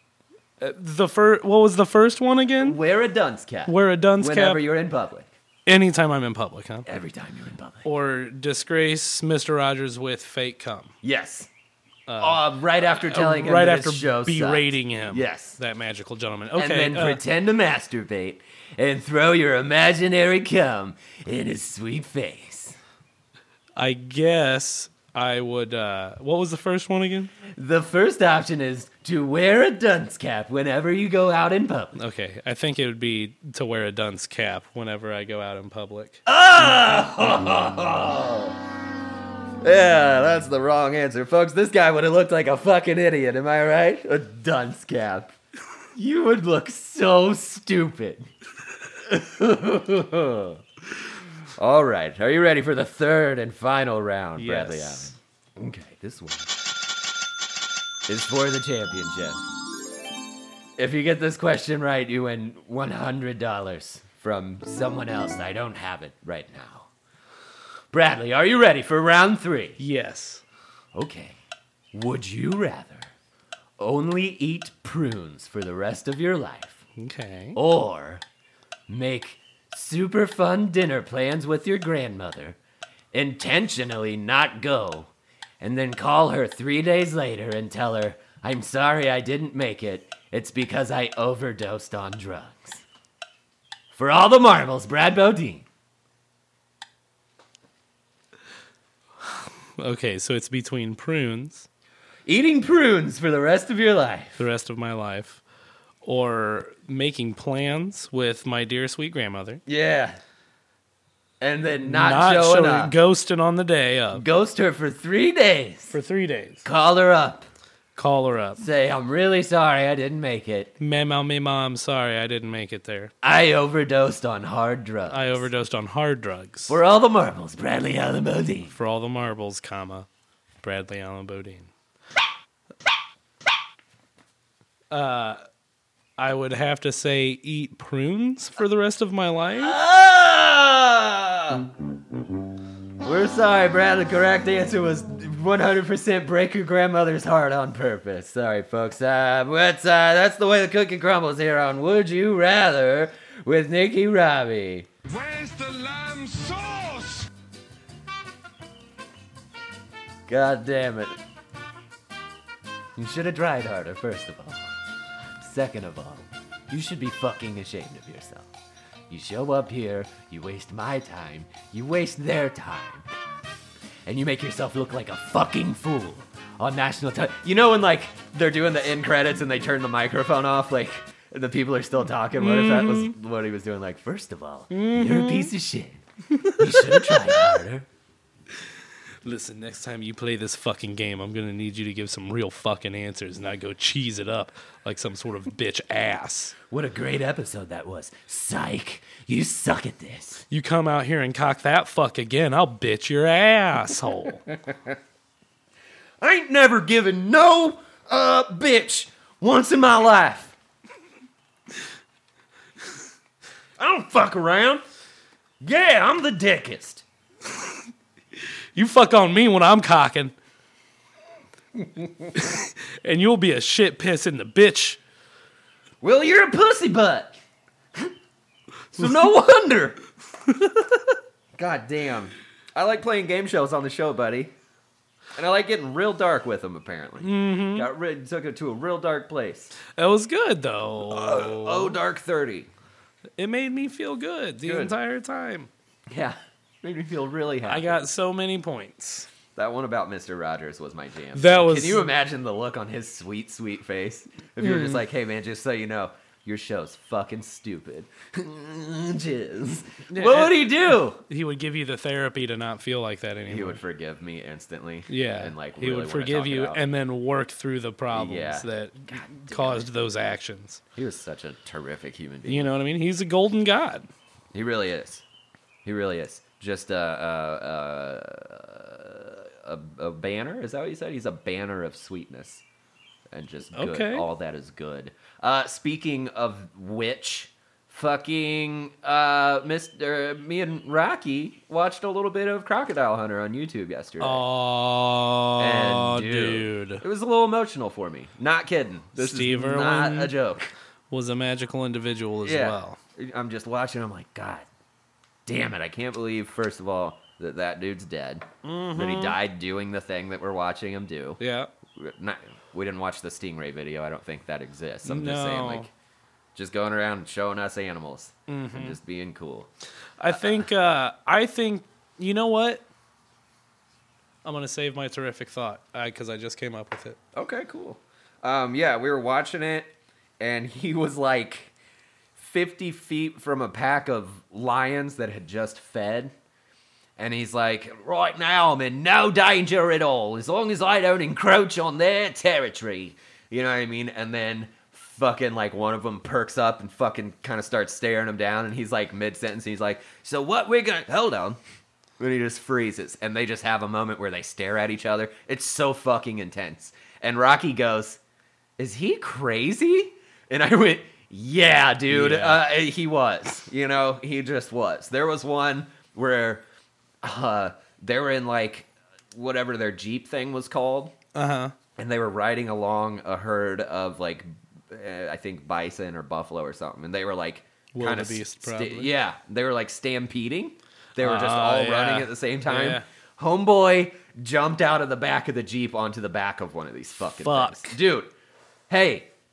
uh, the first, what was the first one again? Wear a dunce cap. Wear a dunce Whenever cap you're in public. Anytime I'm in public, huh? Every time you're in public. Or disgrace Mr. Rogers with fake cum. Yes. Uh, right after telling him right that after his show sucked. berating him. Yes. that magical gentleman. And Okay, then uh, pretend to masturbate and throw your imaginary cum in his sweet face. I guess I would. Uh, what was the first one again? The first option is to wear a dunce cap whenever you go out in public. Okay, I think it would be to wear a dunce cap whenever I go out in public. Oh! Yeah, that's the wrong answer, folks. This guy would have looked like a fucking idiot, am I right? A dunce cap. You would look so stupid. All right, are you ready for the third and final round, Bradley Allen? Yes. Okay, this one is for the championship. If you get this question right, you win $100 from someone else. I don't have it right now. Bradley, are you ready for round three? Yes. Okay. Would you rather only eat prunes for the rest of your life Okay. or make super fun dinner plans with your grandmother, intentionally not go, and then call her three days later and tell her, I'm sorry I didn't make it. It's because I overdosed on drugs. For all the marbles, Brad Bodine. Okay, so it's between prunes Eating prunes for the rest of your life. the rest of my life, or making plans with my dear sweet grandmother. Yeah. And then not, showing, showing- up. ghosting on the day of. Ghost her for three days. For three days. Call her up. Call her up. Say, I'm really sorry I didn't make it. Ma'am, oh, ma'am, I'm sorry I didn't make it there. I overdosed on hard drugs. I overdosed on hard drugs. For all the marbles, Bradley Allen Bodine. For all the marbles, comma, Bradley Allen Bodine. Uh, I would have to say eat prunes for the rest of my life. Ah! We're sorry, Brad. The correct answer was 100% break your grandmother's heart on purpose. Sorry, folks. Uh, but uh, that's the way the cookie crumbles here on Would You Rather with Nikki Robbie. Where's the lamb sauce? God damn it. You should have tried harder, first of all. Second of all, you should be fucking ashamed of yourself. You show up here, you waste my time, you waste their time, and you make yourself look like a fucking fool on national television. You know when, like, they're doing the end credits and they turn the microphone off, like, the people are still talking? What if that was what he was doing? Like, first of all, you're a piece of shit. You should have tried harder. Listen, next time you play this fucking game, I'm gonna need you to give some real fucking answers, and I go cheese it up like some sort of bitch ass. What a great episode that was. Psych, you suck at this. You come out here and cock that fuck again, I'll bitch your asshole. I ain't never given no uh bitch once in my life. I don't fuck around. Yeah, I'm the dickest. You fuck on me when I'm cocking. and you'll be a shit piss in the bitch. Well, you're a pussy butt. so no wonder. God damn. I like playing game shows on the show, buddy. And I like getting real dark with them, apparently. Got rid, took it to a real dark place. That was good though. Oh, Dark 30. It made me feel good the Good. entire time. Yeah. Made me feel really happy. I got so many points. that one about Mr. Rogers was my jam. That was- Can you imagine the look on his sweet, sweet face? If you were Hmm. just like, hey man, just so you know, your show's fucking stupid. Jizz. what would he do? He would give you the therapy to not feel like that anymore. He would forgive me instantly. yeah, And like he really would wanna forgive talk it you out. and then work through the problems Yeah. that caused those actions. he was such a terrific human being. You know what I mean? He's a golden god. He really is. He really is. Just a a, a, a, a banner. Is that what you said? He's a banner of sweetness, and just good. Okay. All that is good. Uh, speaking of which, fucking uh, Mister, me and Rocky watched a little bit of Crocodile Hunter on YouTube yesterday. Oh, And, dude. it was a little emotional for me. Not kidding. This Steve is not Irwin. a joke. Was a magical individual as well. I'm just watching. I'm like, God damn it, I can't believe, first of all, that that dude's dead. That he Mhm. died doing the thing that we're watching him do. Yeah. Not, we didn't watch the Stingray video. I don't think that exists. I'm just saying, No. like, just going around and showing us animals and Mhm. just being cool. I think. Uh, I think. You know what? I'm gonna save my terrific thought because I just came up with it. Okay, cool. Um, yeah, we were watching it, and he was like 50 feet from a pack of lions that had just fed. And he's like, Right now, I'm in no danger at all, as long as I don't encroach on their territory. You know what I mean? And then fucking like one of them perks up and fucking kind of starts staring him down. And he's like mid sentence, he's like, So what we're gonna. Hold on. And he just freezes. And they just have a moment where they stare at each other. It's so fucking intense. And Rocky goes, Is he crazy? And I went, Yeah, dude. Yeah. Uh, he was. You know, he just was. There was one where uh, they were in like whatever their Jeep thing was called. Uh huh. And they were riding along a herd of like, uh, I think bison or buffalo or something. And they were like, kind of Wildebeest, st- probably. yeah, they were like stampeding. They were just Ah, all yeah. running at the same time. Yeah. Homeboy jumped out of the back of the jeep onto the back of one of these fucking Fuck. things. dude. Hey,